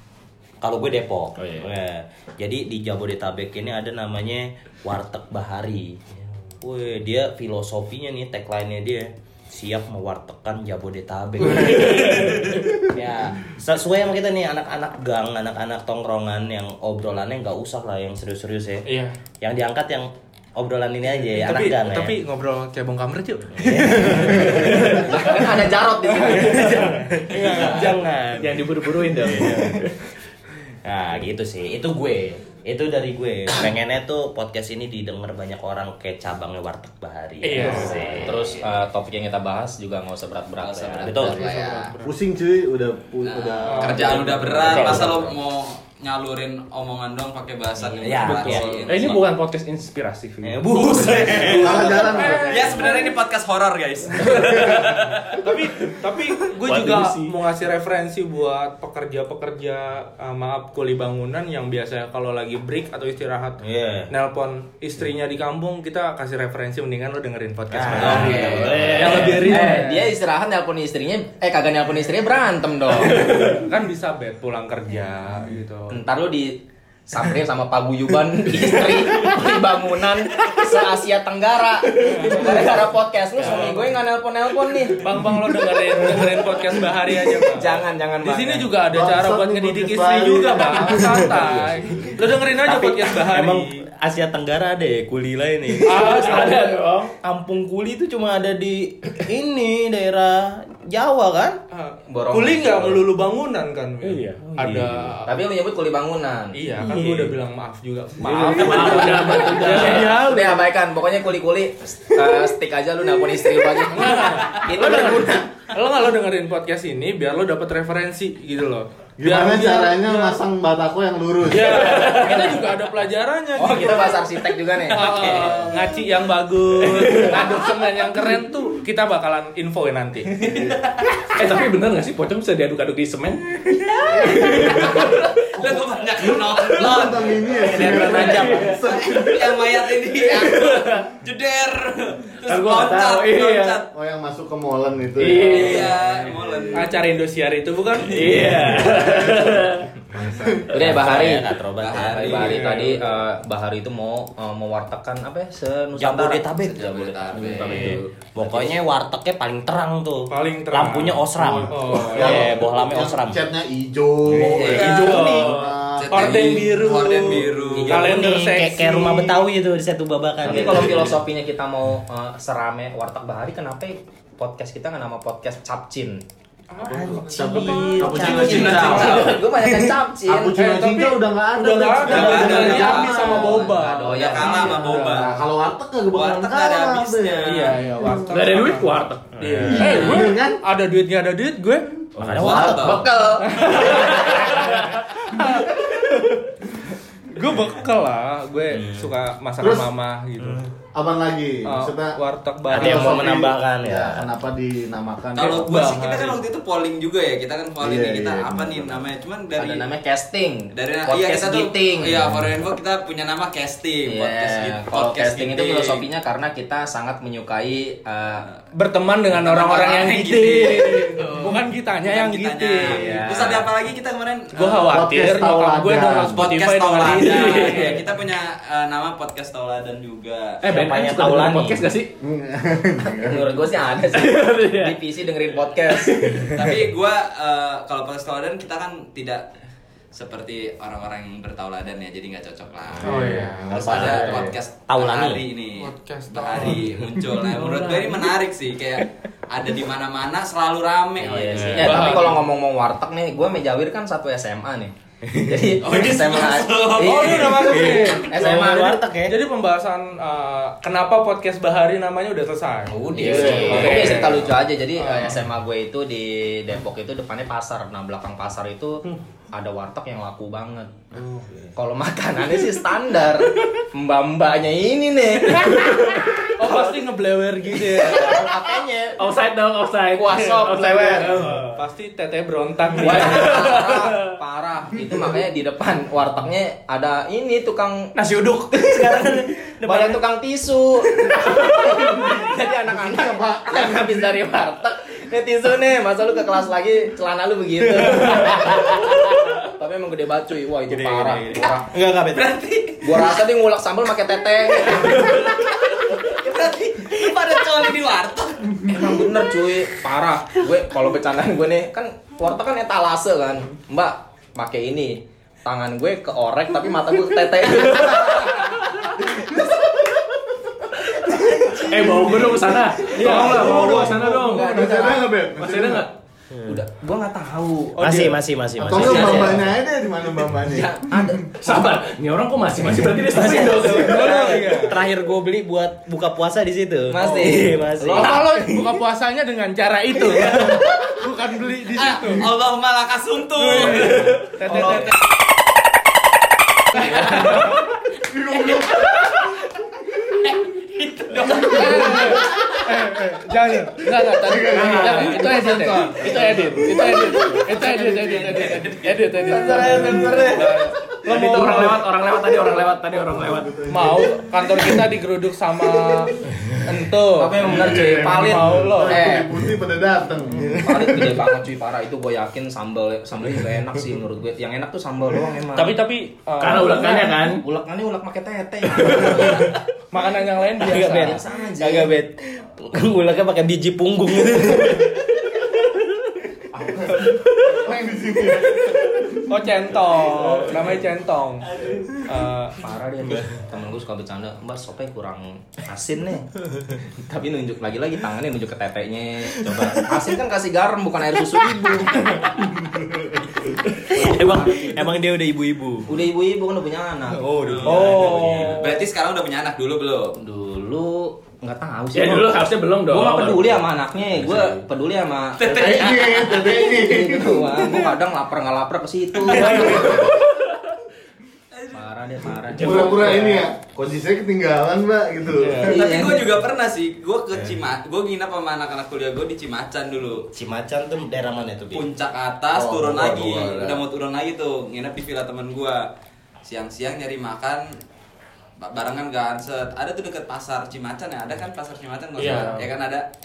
kalau gue Depok. Oh, iya. Nah, jadi di Jabodetabek ini ada namanya Warteg Bahari. Wih, dia filosofinya nih tagline-nya dia siap mewartekan Jabodetabek. ya, sesuai sama kita nih anak-anak gang, anak-anak tongkrongan yang obrolannya nggak usah lah yang serius-serius ya. Iya. Yang diangkat yang obrolan ini aja Iya, ya, tapi anak gang tapi ya. ngobrol cebong kamar yuk. kan ada Jarot di sini iya. Jangan. Iya. Jangan diburu-buruin dong. Nah gitu sih, itu gue Itu dari gue Pengennya tuh podcast ini didengar banyak orang Kayak cabangnya Warteg Bahari Iya. Asik. terus eh, topik yang kita bahas juga nggak usah berat-berat Nggak usah ya. berat-berat. Betul. lah ya. Pusing cuy, udah pu- Nah, udah kerjaan udah berat, Betul, masa lo betul. mau nyalurin omongan dong pakai bahasa yang Iya, berat betul. sih. Eh, ini bukan podcast inspirasi Eh, Vin. buset. salah jalan. Wil. Ya sebenarnya ini podcast horor guys. tapi tapi gue Buat juga ilusi. mau ngasih referensi buat pekerja-pekerja eh, maaf kuli bangunan yang biasanya kalau lagi break atau istirahat Iya. nelpon istrinya di kampung kita kasih referensi mendingan lo dengerin podcast Ah, mereka. oke. Iya. yang lebih real Nah, eh, dia istirahat nelpon istrinya eh kagak nelpon istrinya berantem dong Hmm. kan bisa bed pulang kerja gitu ntar lu di Sapri sama paguyuban istri di bangunan se Asia Tenggara gara-gara podcast lu suami gue nggak nelpon nelpon nih Bang Bang lo dengerin dengerin podcast Bahari aja bang. jangan Kan jangan Di Bang. sini juga ada Bangsat cara buat lu, ngedidik Budi istri Bali. juga bang, santai. Lo dengerin aja podcast Bahari. Emang Asia Tenggara ada ya kuli lain nih. Ah, ada dong. Kampung kuli itu cuma ada di ini daerah Jawa kan? Borong. Kuli nggak melulu bangunan kan? Wil? Iya. Ada. tapi lu nyebut kuli bangunan Iya. Iya, kan gue udah bilang maaf juga. Maaf, Maaf. udah, udah. Iya. udah abaikan pokoknya kuli kuli stick aja lu nelpon istri lu aja itu Lo berguna dengerin, lo nggak lo dengerin podcast ini biar lo dapet referensi gitu loh. Biar Gimana biar- caranya biar- masang batako yang lurus? Iya. Kita juga ada pelajarannya. oh gitu. Ah, kita bahas arsitek juga nih Oke. ngaci yang bagus, adukan yang keren tuh kita bakalan infoin nanti. Eh tapi bener gak sih pocong bisa diaduk-aduk di semen? Lu kebanyakan nonton Tentang ini ya. Sinetron aja. yang mayat ini diangkut. jeder terus Kan gua nggak loncat tahu, iya. loncat Oh yang masuk ke molen itu. ya? iya molen Acara Indosiar itu bukan? Iya. Iya. udah ya Bahari Saya nggak terobat ya. Bahari, Bahari tadi eh, Bahari itu mau eh, mewartakan apa ya senusantara Jabodetabek. Jabodetabek Iya. Pokoknya wartegnya paling terang tuh. Paling terang. Lampunya osram. Oh, oh, Eh, Iya, bohlamnya osram. Catnya hijau. Nah, Hijau kuning. iya. Orden biru. orden biru Hijau. Hijau Kalender kuning, kayak, seksi. kayak rumah Betawi itu di satu babakan. Tapi kalau filosofinya kita mau eh, serame warteg bahari, kenapa podcast kita nggak nama podcast capcin? Iya. Cappuccino Cina. Cinta. Gue banyak yang capcin. Cappuccino Eh, tapi Cinta udah nggak ada. udah nggak ada, Udah nggak udah ada. nggak Nggak ada. sama boba. Nggak ya doyan. kalah sama boba Nah, kalau warteg nggak bakalan Warteg nggak ada kalah, habisnya. Beh. Iya, iya, warteg. Gak ada duit warteg. Iya. Eh, Iya, gue kan? ada duit nggak ada duit gue? Makanya warteg. Warteg. Bekel. Gue bekel lah, gue suka masakan Terus? mama gitu. Apaan lagi? Eh, Maksudnya warteg Ada yang mau filosofi- menambahkan ya. Kenapa dinamakan? kalau gua sih kita kan Bahari. waktu itu polling juga ya kita kan polling Iya, nih kita iya, apa benar. nih namanya cuman dari Ada namanya casting. dari iya podcast kita tuh giting. iya for your info kita punya nama casting Iya, podcast git- kalau podcast casting itu giting. filosofinya karena kita sangat menyukai eh, berteman dengan orang-orang yang orang-orang gitu. yang Bukan kitanya yang Kitanya. gitu. Iya. terus ada apa lagi kita kemarin Gue Eh, khawatir Podcast nyokap gue tauladan. podcast download Spotify Tauladan. dengerin. Iya, kita punya eh, nama podcast Tauladan juga. Eh, Ben Siapanya Anies tahu tahu Lani. podcast gak sih? menurut gue sih ada sih Iya. di PC dengerin podcast. Tapi gua eh, kalau podcast Tauladan kita kan tidak seperti orang-orang yang bertauladan ya, jadi nggak cocok lah. Oh iya. Harus Nggak ada apa-apa. podcast Taulani. hari ini. Podcast hari muncul. Nah, menurut gue ini menarik sih, kayak ada di mana-mana selalu rame. Oh, Iya iya sih. sih. Eh, tapi kalau ngomong-ngomong warteg nih, gue mejawir kan satu SMA nih. Jadi Oh, ini masuk. Oh, ini udah masuk nih. Ngomongin SMA jadi- Iya. warteg ya. Eh, Jadi pembahasan eh, kenapa podcast Bahari namanya udah selesai. Udah. Iya sih. Oke. Oke, cerita lucu aja. Jadi eh, SMA gue itu di Depok itu depannya pasar. Nah, belakang pasar itu ada warteg yang laku banget. Kalau makanannya sih standar. Mbak-mbaknya ini nih. Oh pasti ngeblewer gitu ya. Makanya Outside dong, outside. Kuasop, Outside. lewer. pasti teteh berontak Wah, gitu. parah, parah. Itu makanya di depan wartegnya ada ini tukang Nasi uduk. banyak tukang tisu. Iya, Jadi anak-anak yang habis dari warteg, nih tisu nih, masa lu ke kelas lagi celana lu begitu. Tapi emang gede banget cuy, wah itu parah. Parah. Enggak enggak betul. Gua rasa dia ngulek sambal pakai Ya, teteng. Berarti lu pada coli di warteg. Emang bener cuy, parah. Gue kalau bercandaan gue nih kan warteg kan etalase kan. Mbak, pakai ini. Tangan gue keorek tapi mata gue teteh. Eh, bawa gue dong ke sana. Iya. Tolong lah, bawa gue ke sana dong. Masih ada nggak Ben? Masih ada nggak? Udah, gua nggak tahu. Masih masih masih Atau masih. nggak bambanya aja di mana bambanya? Sabar. Ini orang kok masih masih berarti dia masih dong. Terakhir gue beli buat buka puasa di situ. Iya, Masih. masih. Lo Apa lo buka puasanya dengan cara itu? Iya. Bukan beli di Ah, situ. Allahumma lakasuntu. Teteh teteh. Jangan. Enggak enggak tadi. Iya, Jangan, Itu edit. ya. Itu edit. Itu edit. Itu edit edit edit edit edit edit. Sensor aja, sensor aja. itu orang lewat, Gitu, orang lewat tadi, orang lewat tadi, orang lewat. mau kantor kita digeruduk sama ente Tapi yang benar cuy, palit. mau lo Eh, putih pada dateng Hmm. palit gede banget cuy, parah itu gue yakin sambal sambalnya gak enak sih menurut gue. Yang enak tuh sambal doang emang. Tapi tapi Eh, Karena ulekannya kan. ulekannya ulek pakai tete. makanan yang lain agak bet, biasa biasa aja. agak Iya. bet. Uleknya pakai biji punggung gitu. main di sini oh centong namanya centong Eh, parah dia nih. Temen gue suka bercanda, Mbak sopnya kurang asin nih. Tapi nunjuk lagi-lagi tangannya nunjuk ke tetenya. Coba asin kan kasih garam bukan air susu ibu. emang emang dia udah ibu-ibu. Udah ibu-ibu kan udah punya anak. Oh, udah. iya, gitu, oh Berarti sekarang udah punya anak dulu belum? Dulu nggak tahu sih. Ya dulu harusnya belum dong. Iya Gue gak peduli sama anaknya, gue peduli sama ini tadi ini Gue kadang lapar nggak lapar ke situ. parah deh parah. pura-pura ini ya kondisinya ketinggalan mbak gitu Iya. Tapi gue juga pernah sih, gue ke Cima, gue nginep sama anak-anak kuliah gue di Cimacan dulu. Cimacan tuh daerah mana tuh? Bi? Puncak atas Oh, turun gua- lagi, gua- gua- udah mau turun lagi tuh, nginep di villa temen gue. Siang-siang nyari makan, ba- barengan kan set. Ada tuh deket pasar Cimacan ya, ada kan pasar Cimacan nggak salah? Iya. Ya kan ada.